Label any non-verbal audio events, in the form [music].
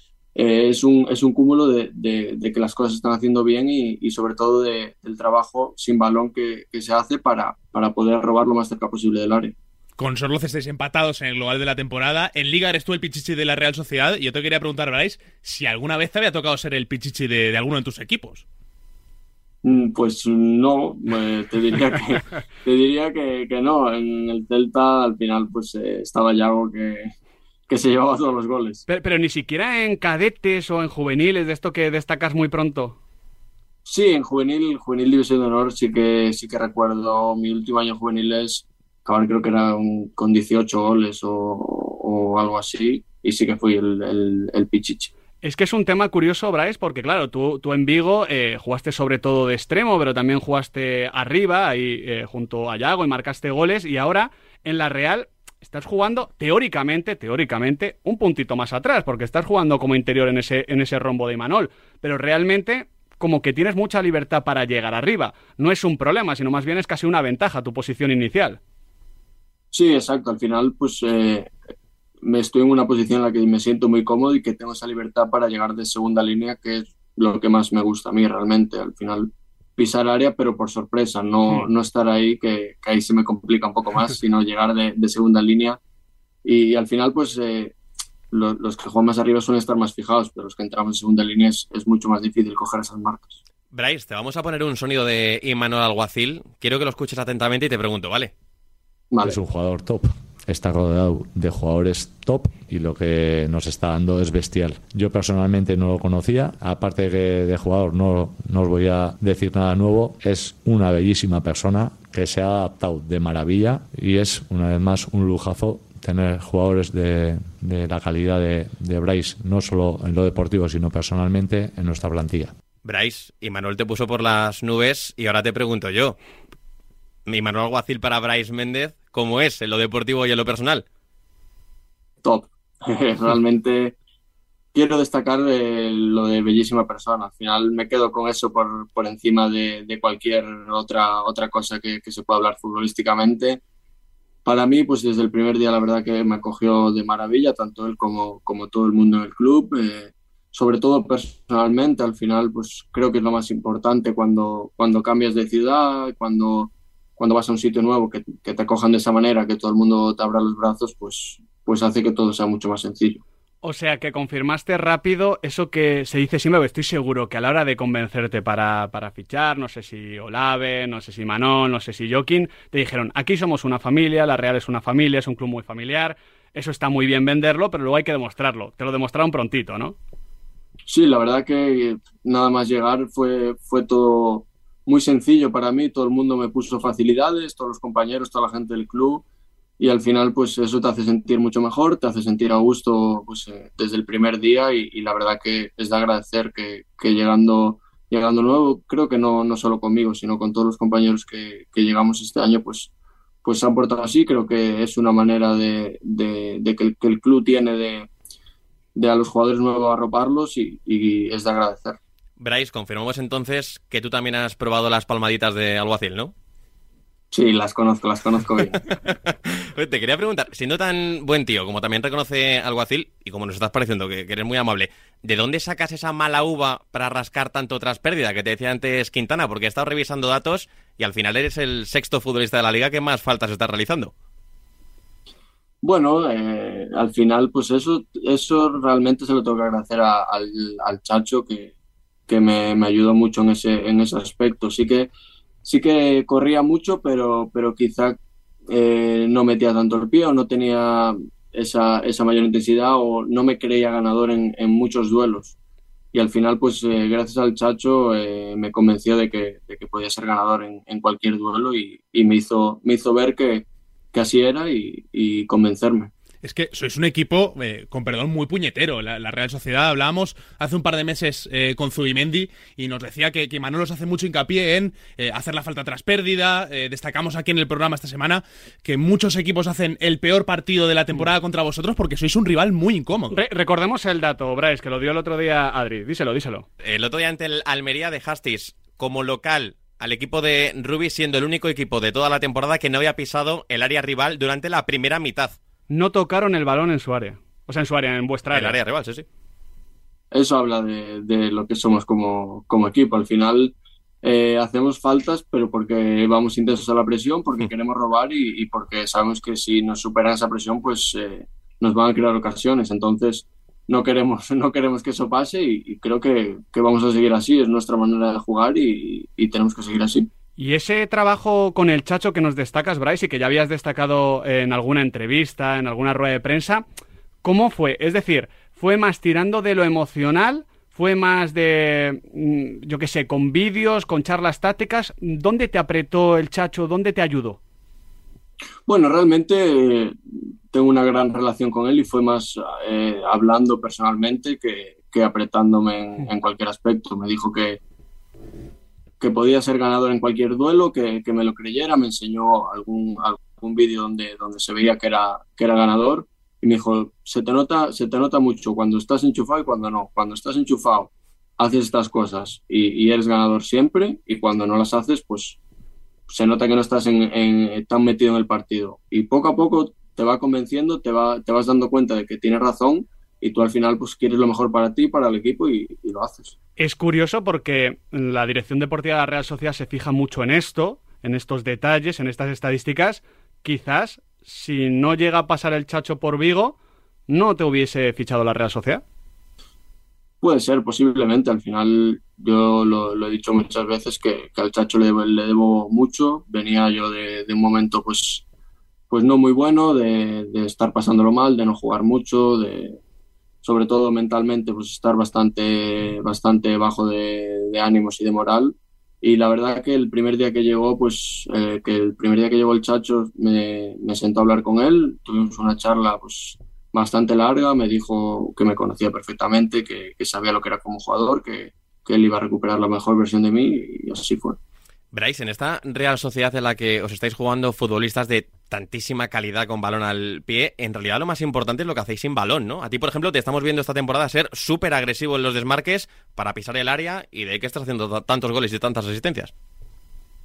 eh, es, un, es un cúmulo de, de, de, que las cosas se están haciendo bien y, y sobre todo de, del trabajo sin balón que, que, se hace para, para poder robar lo más cerca posible del área. Con Sorloz estáis empatados en el global de la temporada. En Liga eres tú el pichichi de la Real Sociedad. Y yo te quería preguntar, Bryce, si alguna vez te había tocado ser el pichichi de, de alguno de tus equipos. Pues no, eh, te diría que [laughs] te diría que, que, no. En el Celta al final pues eh, estaba Yago que, que se llevaba todos los goles. Pero, pero, ni siquiera en cadetes o en juveniles, de esto que destacas muy pronto. Sí, en juvenil, juvenil división de honor sí que sí que recuerdo mi último año juveniles, acabar creo que era un, con 18 goles o, o, algo así, y sí que fui el, el, el Pichichi. Es que es un tema curioso, Bryce, porque claro, tú, tú en Vigo eh, jugaste sobre todo de extremo, pero también jugaste arriba, ahí eh, junto a Yago y marcaste goles, y ahora en la Real estás jugando teóricamente, teóricamente, un puntito más atrás, porque estás jugando como interior en ese, en ese rombo de Imanol, pero realmente como que tienes mucha libertad para llegar arriba. No es un problema, sino más bien es casi una ventaja tu posición inicial. Sí, exacto. Al final, pues eh, me estoy en una posición en la que me siento muy cómodo y que tengo esa libertad para llegar de segunda línea, que es lo que más me gusta a mí realmente. Al final, pisar área, pero por sorpresa, no, no estar ahí, que, ahí se me complica un poco más, [laughs] sino llegar de, de segunda línea. Y, al final, pues eh, los que juegan más arriba suelen estar más fijados, pero los que entramos en segunda línea es, mucho más difícil coger esas marcas. Bryce, te vamos a poner un sonido de Immanuel Alguacil. Quiero que lo escuches atentamente y te pregunto, ¿vale? Vale. Es un jugador top. Está rodeado de jugadores top y lo que nos está dando es bestial. Yo personalmente no lo conocía, aparte de, que de jugador no, no os voy a decir nada nuevo, es una bellísima persona que se ha adaptado de maravilla y es una vez más un lujazo tener jugadores de, la calidad de, de, Bryce, no solo en lo deportivo, sino personalmente en nuestra plantilla. Bryce, y Manuel te puso por las nubes y ahora te pregunto yo, ¿y Manuel Alguacil para Bryce Méndez, cómo es en lo deportivo y en lo personal? Top. [laughs] Realmente quiero destacar eh, lo de bellísima persona. Al final me quedo con eso por, por encima de, cualquier otra, otra cosa que, se pueda hablar futbolísticamente para mí, pues desde el primer día la verdad que me acogió de maravilla, tanto él como, como todo el mundo en el club. Eh, sobre todo personalmente, al final, pues creo que es lo más importante cuando, cuando cambias de ciudad, cuando, cuando vas a un sitio nuevo, que, que te acojan de esa manera, que todo el mundo te abra los brazos, pues, pues hace que todo sea mucho más sencillo. O sea que confirmaste rápido eso que se dice siempre, estoy seguro que a la hora de convencerte para, para fichar, no sé si Olave, no sé si Manon, no sé si Joaquín, te dijeron, aquí somos una familia, la Real es una familia, es un club muy familiar, eso está muy bien venderlo, pero luego hay que demostrarlo. Te lo demostraron prontito, ¿no? Sí, la verdad que nada más llegar fue, fue todo muy sencillo para mí, todo el mundo me puso facilidades, todos los compañeros, toda la gente del club y al final pues eso te hace sentir mucho mejor, te hace sentir a gusto pues eh, desde el primer día y, la verdad que es de agradecer que, que, llegando llegando nuevo, creo que no, no solo conmigo, sino con todos los compañeros que, que llegamos este año, pues pues se han portado así, creo que es una manera de, de, que, el, que, el, club tiene de, de, a los jugadores nuevos arroparlos y, y es de agradecer. Bryce, confirmamos entonces que tú también has probado las palmaditas de alguacil, ¿no? Sí, las conozco, las conozco bien. [laughs] Te quería preguntar, siendo tan buen tío, como también reconoce Alguacil, y como nos estás pareciendo que, eres muy amable, ¿de dónde sacas esa mala uva para rascar tanto tras pérdida que te decía antes Quintana? Porque he estado revisando datos y al final eres el sexto futbolista de la liga que más faltas está realizando. Bueno, eh, al final, pues eso, eso realmente se lo tengo que agradecer al, al, Chacho que, que me, me ayudó mucho en ese, en ese aspecto. Sí que sí que corría mucho, pero, pero quizá eh, no metía tanto el pie o no tenía esa, esa mayor intensidad o no me creía ganador en, en muchos duelos. Y al final, pues eh, gracias al Chacho eh, me convenció de que, de que, podía ser ganador en, en cualquier duelo y, y, me, hizo, me hizo ver que, que así era y, y convencerme es que sois un equipo, eh, con perdón, muy puñetero. La, Real Sociedad, hablábamos hace un par de meses eh, con Zubimendi y nos decía que, que Manolo hace mucho hincapié en eh, hacer la falta tras pérdida. destacamos aquí en el programa esta semana que muchos equipos hacen el peor partido de la temporada contra vosotros porque sois un rival muy incómodo. recordemos el dato, Bryce, que lo dio el otro día Adri. Díselo, díselo. El otro día ante el Almería dejasteis como local al equipo de Rubi siendo el único equipo de toda la temporada que no había pisado el área rival durante la primera mitad no tocaron el balón en su área. O sea, en su área, en vuestra área. En área rival, sí, sí. Eso habla de, lo que somos como, como equipo. Al final eh, hacemos faltas, pero porque vamos intensos a la presión, porque mm. queremos robar y, porque sabemos que si nos superan esa presión, pues eh, nos van a crear ocasiones. Entonces, no queremos, [laughs] no queremos que eso pase y, creo que, vamos a seguir así. Es nuestra manera de jugar y tenemos que seguir así. Y ese trabajo con el Chacho que nos destacas, Bryce, y que ya habías destacado en alguna entrevista, en alguna rueda de prensa, ¿cómo fue? Es decir, ¿fue más tirando de lo emocional? ¿Fue más de, mm, yo qué sé, con vídeos, con charlas tácticas? ¿Dónde te apretó el Chacho? ¿Dónde te ayudó? Bueno, realmente tengo una gran relación con él y fue más eh, hablando personalmente que, que apretándome en, cualquier aspecto. Me dijo que, que podía ser ganador en cualquier duelo, que, que me lo creyera, me enseñó algún, algún vídeo donde, donde se veía que era, que era ganador y me dijo, se te, nota, se te nota mucho cuando estás enchufado y cuando no. Cuando estás enchufado haces estas cosas y, eres ganador siempre y cuando no las haces pues se nota que no estás en, tan metido en el partido y poco a poco te va convenciendo, te, va, te vas dando cuenta de que tienes razón y tú al final pues quieres lo mejor para ti, para el equipo y, y lo haces. Es curioso porque la dirección deportiva de la Real Sociedad se fija mucho en esto, en estos detalles, en estas estadísticas. Quizás si no llega a pasar el Chacho por Vigo, no te hubiese fichado la Real Sociedad. Puede ser, posiblemente. Al final, yo lo, he dicho muchas veces que, al Chacho le, debo mucho. Venía yo de, un momento, pues, pues no muy bueno, de, estar pasándolo mal, de no jugar mucho, de sobre todo mentalmente, pues estar bastante, bastante bajo de, ánimos y de moral. Y la verdad que el primer día que llegó, pues, eh, que el primer día que llegó el Chacho, me, me sentó a hablar con él, tuvimos una charla, pues, bastante larga, me dijo que me conocía perfectamente, que, sabía lo que era como jugador, que, él iba a recuperar la mejor versión de mí y así fue. Bryce, en esta Real Sociedad en la que os estáis jugando futbolistas de tantísima calidad con balón al pie, en realidad lo más importante es lo que hacéis sin balón, ¿no? A ti, por ejemplo, te estamos viendo esta temporada ser súper agresivo en los desmarques para pisar el área y de ahí que estás haciendo tantos goles y tantas asistencias.